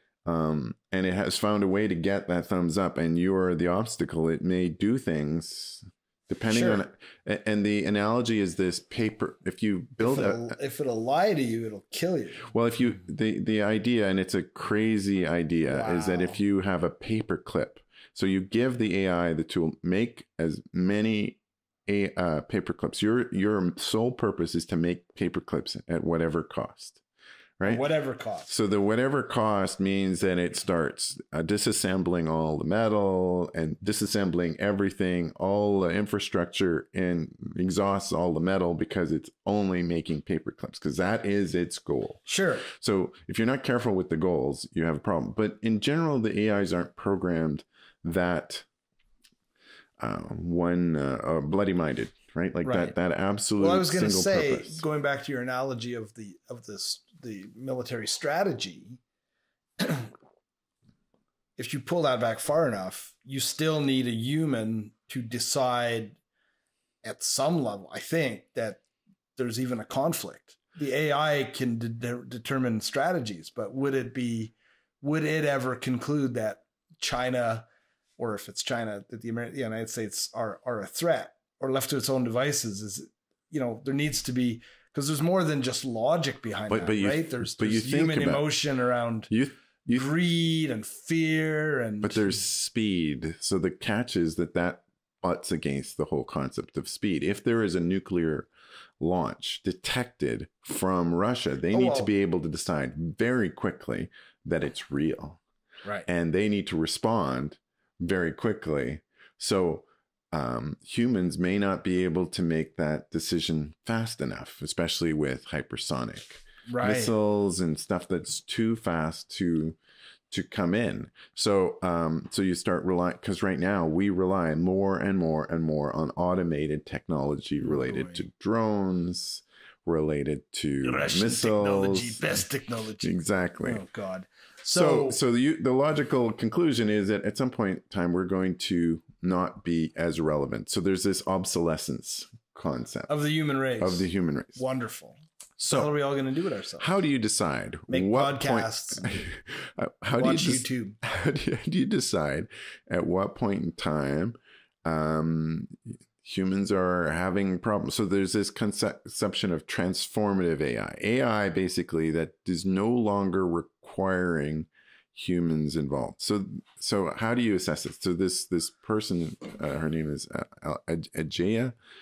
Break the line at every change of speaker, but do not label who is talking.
um, and it has found a way to get that thumbs up and you're the obstacle it may do things depending
Sure.
on a- and the analogy is this paper if you build a,
it'll, if it'll lie to you, it'll kill you.
well, if you the the idea, and it's a crazy idea, is that if you have a paper clip, so you give the AI the tool, make as many a uh, paper clips. Your your sole purpose is to make paper clips at whatever cost, right?
Whatever cost.
So the whatever cost means that it starts uh, disassembling all the metal and disassembling everything, all the infrastructure, and exhausts all the metal because it's only making paper clips because that is its goal.
Sure.
So if you're not careful with the goals, you have a problem. But in general, the AIs aren't programmed that uh, one uh, uh, bloody minded, right? Like
Right.
that that absolute.
Well, I was going to say,
purpose.
going back to your analogy of the of this the military strategy, if you pull that back far enough, you still need a human to decide at some level. I think that there's even a conflict. The AI can de- de- determine strategies, but would it be would it ever conclude that China, or if it's China, that the, Amer- the United States are are a threat, or left to its own devices? Is you know there needs to be because there's more than just logic behind
But-
that,
but you-
right? There's,
but you
there's human
about-
emotion around
you you
greed and fear and
But there's speed. So the catch is that that butts against the whole concept of speed. If there is a nuclear launch detected from Russia, they
Oh,
need
well-
to be able to decide very quickly that it's real
right.
and they need to respond very quickly. So um, humans may not be able to make that decision fast enough, especially with hypersonic
Right.
missiles and stuff that's too fast to to come in. So um so you start relying because right now we rely more and more and more on automated technology related to drones, related to
Russian
missiles.
technology, best technology.
Exactly.
Oh God.
So,
So,
so the the logical conclusion is that at some point in time we're going to not be as relevant. So there's this obsolescence concept
of the human race.
of the human race.
wonderful.
So
what are we all going to do it ourselves?
how do you decide
Make
what
podcasts.
point? how do you
Watch YouTube.
how do you, how do you decide at what point in time um, humans are having problems? So there's this conception of transformative AI. AI basically that is no longer requiring humans involved. So so how do you assess it? So this this person, uh, her name is uh, Aj- Ajeya